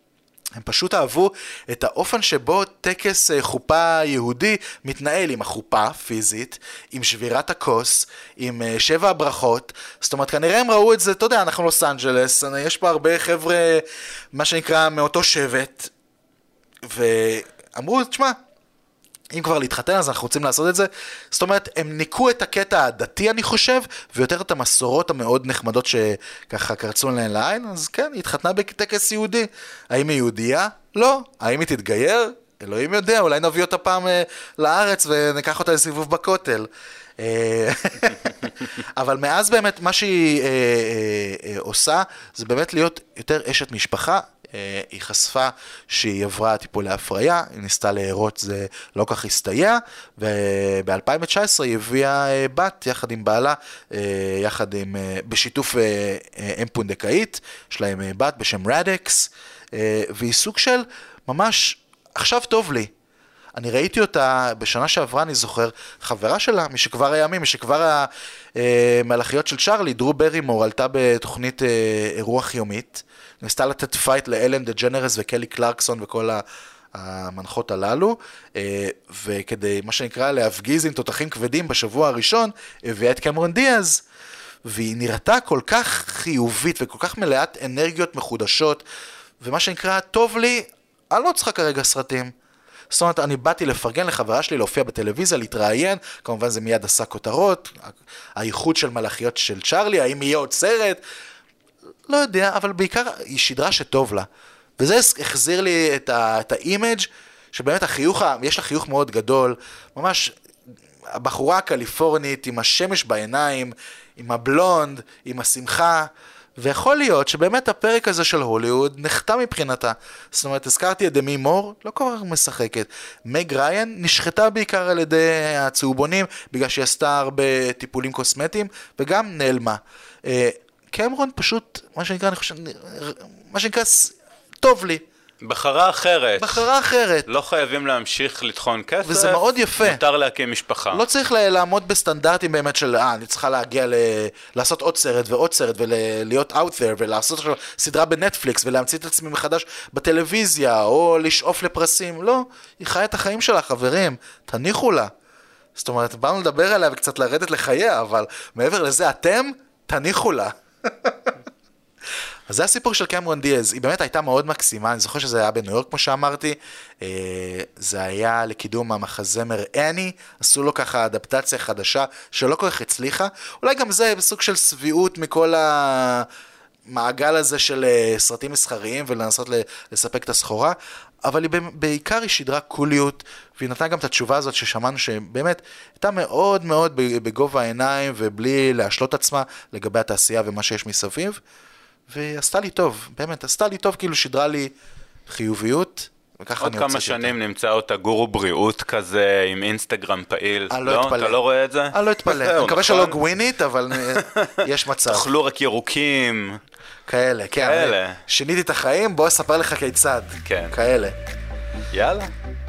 הם פשוט אהבו את האופן שבו טקס אה, חופה יהודי מתנהל עם החופה פיזית, עם שבירת הכוס, עם אה, שבע הברכות. זאת אומרת, כנראה הם ראו את זה, אתה יודע, אנחנו לוס אנג'לס, יש פה הרבה חבר'ה, מה שנקרא, מאותו שבט, ואמרו, תשמע, אם כבר להתחתן אז אנחנו רוצים לעשות את זה. זאת אומרת, הם ניקו את הקטע הדתי אני חושב, ויותר את המסורות המאוד נחמדות שככה קרצו להן לעין, אז כן, היא התחתנה בטקס יהודי. האם היא יהודייה? לא. האם היא תתגייר? אלוהים יודע, אולי נביא אותה פעם אה, לארץ וניקח אותה לסיבוב בכותל. אה, אבל מאז באמת מה שהיא אה, אה, אה, עושה זה באמת להיות יותר אשת משפחה, היא חשפה שהיא עברה טיפולי הפריה, היא ניסתה להרות, זה לא כך הסתייע, וב-2019 היא הביאה אה, בת יחד עם בעלה, אה, יחד אה, בשיתוף אה, אה, אם פונדקאית, יש להם אה, בת בשם רדקס, אה, והיא סוג של ממש, עכשיו טוב לי. אני ראיתי אותה בשנה שעברה, אני זוכר, חברה שלה, משכבר הימים, משכבר המלאכיות של צ'ארלי, דרו ברימור, עלתה בתוכנית אה, אירוח יומית, ניסתה לתת פייט לאלן דה ג'נרס וקלי קלרקסון וכל ה... המנחות הללו, אה, וכדי, מה שנקרא, להפגיז עם תותחים כבדים בשבוע הראשון, הביאה את קמרון דיאז, והיא נראתה כל כך חיובית וכל כך מלאת אנרגיות מחודשות, ומה שנקרא, טוב לי, אני לא צריכה כרגע סרטים. זאת אומרת, אני באתי לפרגן לחברה שלי, להופיע בטלוויזיה, להתראיין, כמובן זה מיד עשה כותרות, האיחוד של מלאכיות של צ'ארלי, האם יהיה עוד סרט, לא יודע, אבל בעיקר היא שידרה שטוב לה. וזה החזיר לי את, ה, את האימג' שבאמת החיוך, יש לה חיוך מאוד גדול, ממש הבחורה הקליפורנית עם השמש בעיניים, עם הבלונד, עם השמחה, ויכול להיות שבאמת הפרק הזה של הוליווד נחתם מבחינתה. זאת אומרת, הזכרתי את דמי מור, לא כל כך משחקת. מג ריין נשחטה בעיקר על ידי הצהובונים, בגלל שהיא עשתה הרבה טיפולים קוסמטיים, וגם נעלמה. קמרון פשוט, מה שנקרא, אני חושב, מה שנקרא, טוב לי. בחרה אחרת. בחרה אחרת. לא חייבים להמשיך לטחון כסף. וזה מאוד יפה. מותר להקים משפחה. לא צריך לעמוד בסטנדרטים באמת של, אה, אני צריכה להגיע ל... לעשות עוד סרט ועוד סרט ולהיות out there ולעשות עכשיו סדרה בנטפליקס ולהמציא את עצמי מחדש בטלוויזיה או לשאוף לפרסים. לא, היא חיה את החיים שלה, חברים. תניחו לה. זאת אומרת, באנו לדבר עליה וקצת לרדת לחייה, אבל מעבר לזה, אתם, תניחו לה. אז זה הסיפור של קמרון דיאז, היא באמת הייתה מאוד מקסימה, אני זוכר שזה היה בניו יורק כמו שאמרתי, אה, זה היה לקידום המחזמר אני, עשו לו ככה אדפטציה חדשה שלא כל כך הצליחה, אולי גם זה בסוג של שביעות מכל המעגל הזה של אה, סרטים מסחריים ולנסות לספק את הסחורה, אבל היא בעיקר היא שידרה קוליות, והיא נתנה גם את התשובה הזאת ששמענו שבאמת הייתה מאוד מאוד בגובה העיניים ובלי להשלות עצמה לגבי התעשייה ומה שיש מסביב. ועשתה לי טוב, באמת, עשתה לי טוב, כאילו שידרה לי חיוביות, וככה עוד כמה שנים נמצא אותה גורו בריאות כזה, עם אינסטגרם פעיל. אני לא אתפלא. אתה לא רואה את זה? אני לא אתפלא. אני מקווה שלא נכון? גווינית, אבל יש מצב. תאכלו רק ירוקים. כאלה, כן. כאלה. שיניתי את החיים, בוא אספר לך כיצד. כן. כאלה. יאללה.